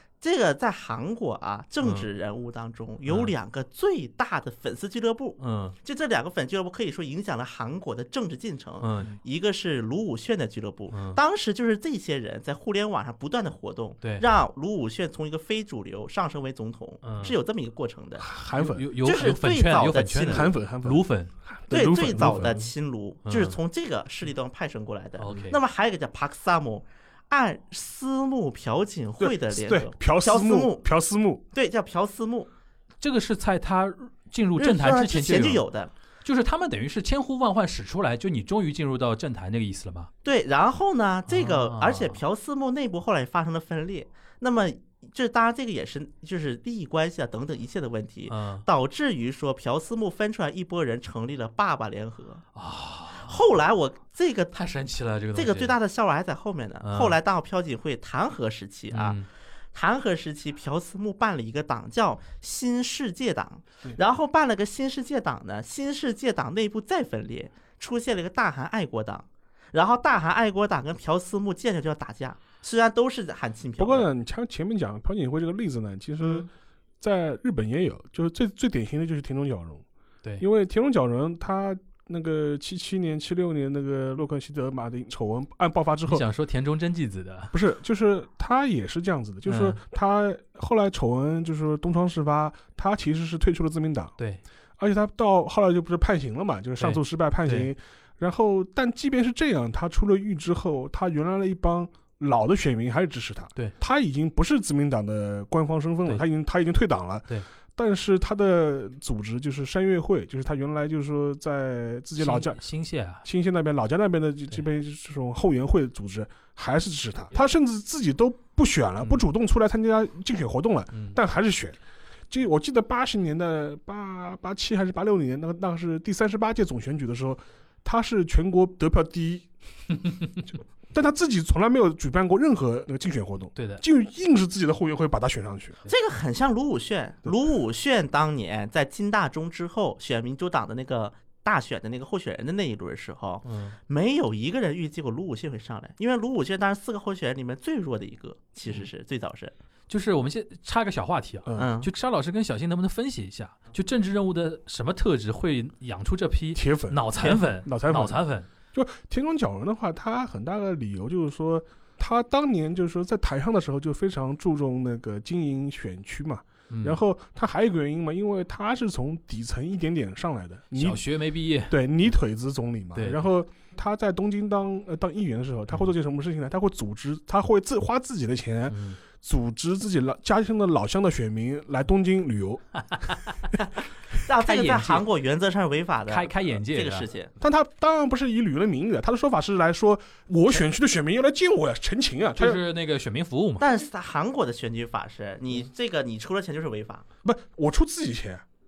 这个在韩国啊，政治人物当中有嗯两个最大的粉丝俱乐部，嗯就这两个粉丝俱乐部可以说影响了韩国的政治进程。嗯，一个是卢武铉的俱乐部嗯，当时就是这些人在互联网上不断的活动，对让卢武铉从一个非主流上升为总统，嗯是有这么一个过程的。韩粉有有就有是有粉最圈早的，有的粉圈亲的，韩粉韩粉卤粉。对，卢粉最卢早粉的亲卢嗯哦就是从这个势力端派生过来的。 OK，那么还有一个叫帕克萨姆，按私募朴槿惠的联对合，朴朴思思木木，朴思木，对，叫朴私募，这个是在他进入政之坛之前就就，有的。就是他们等于是千呼万唤始出来，就你终于进入到政坛那个意思了吗？对，然后呢，这个、啊而且朴四木内部后来也发生了分裂，那么这当然这个也是就是利益关系啊等等一切的问题，嗯导致于说朴四木分出来一拨人成立了爸爸联合。啊，后来我这个太神奇了，这个这这个最大的笑话还在后面呢。嗯后来到朴槿惠弹劾时期啊，， 弹劾时期，朴思木办了一个党叫新世界党对，然后办了个新世界党呢，新世界党内部再分裂，出现了一个大韩爱国党，然后大韩爱国党跟朴思木见着就要打架，虽然都是喊亲朴的，不过呢，你前前面讲朴槿惠这个例子呢，其实嗯，在日本也有，就是最最典型的就是田中角荣，对，因为田中角荣他那个七七年、七六年那个洛克希德马丁丑闻案爆发之你后，想说田中真纪子的，不是，就是他也是这样子的，就是说嗯他后来丑闻就是说东窗事发，他其实是退出了自民党，对，而且他到后来就不是判刑了嘛，就是上诉失败判对刑。然后，但即便是这样，他出了狱之后，他原来的一帮老的选民还是支持他。对，他已经不是自民党的官方身份了，对他已经他已经退党了。对。但是他的组织就是山岳会，就是他原来就是说在自己老家新谢啊，新县那边、老家那边的这对这边这种后援会组织，还是支持他。他甚至自己都不选了，嗯不主动出来参加竞选活动了。 嗯，但还是选。这我记得八十年代八八七还是八六年，那个那个是第三十八届总选举的时候，他是全国得票第 一，就但他自己从来没有举办过任何那个竞选活动，对的，就硬是自己的后援会把他选上去。这个很像卢武铉，对卢武铉当年在金大中之后选民主党的那个。大选的那个候选人的那一轮时候，嗯，没有一个人预计过卢武铉会上来，因为卢武铉当时四个候选人里面最弱的一个，其嗯实是最早是，就是我们先插个小话题啊，嗯，嗯，就沙老师跟小新能不能分析一下，就政治任务的什么特质会养出这批铁粉脑残粉、脑残粉脑残粉？田中角荣的话，他很大的理由就是说，他当年就是说在台上的时候就非常注重那个经营选区嘛，嗯然后他还有一个原因嘛，因为他是从底层一点点上来的，你小学没毕业，对泥腿子总理嘛。对然后他在东京当呃当议员的时候，他会做些什么事情呢？他会组织，他会自花自己的钱嗯组织自己老家乡的老乡的选民来东京旅游，那这开个眼在界韩国原则上是违法的，开开眼界这个是吧事情。但他当然不是以旅游的名义的，他的说法是来说我选区的选民要来见我呀，陈情啊，他就是那个选民服务嘛，但是在韩国的选举法是，你这个你出了钱就是违法，不我出自己钱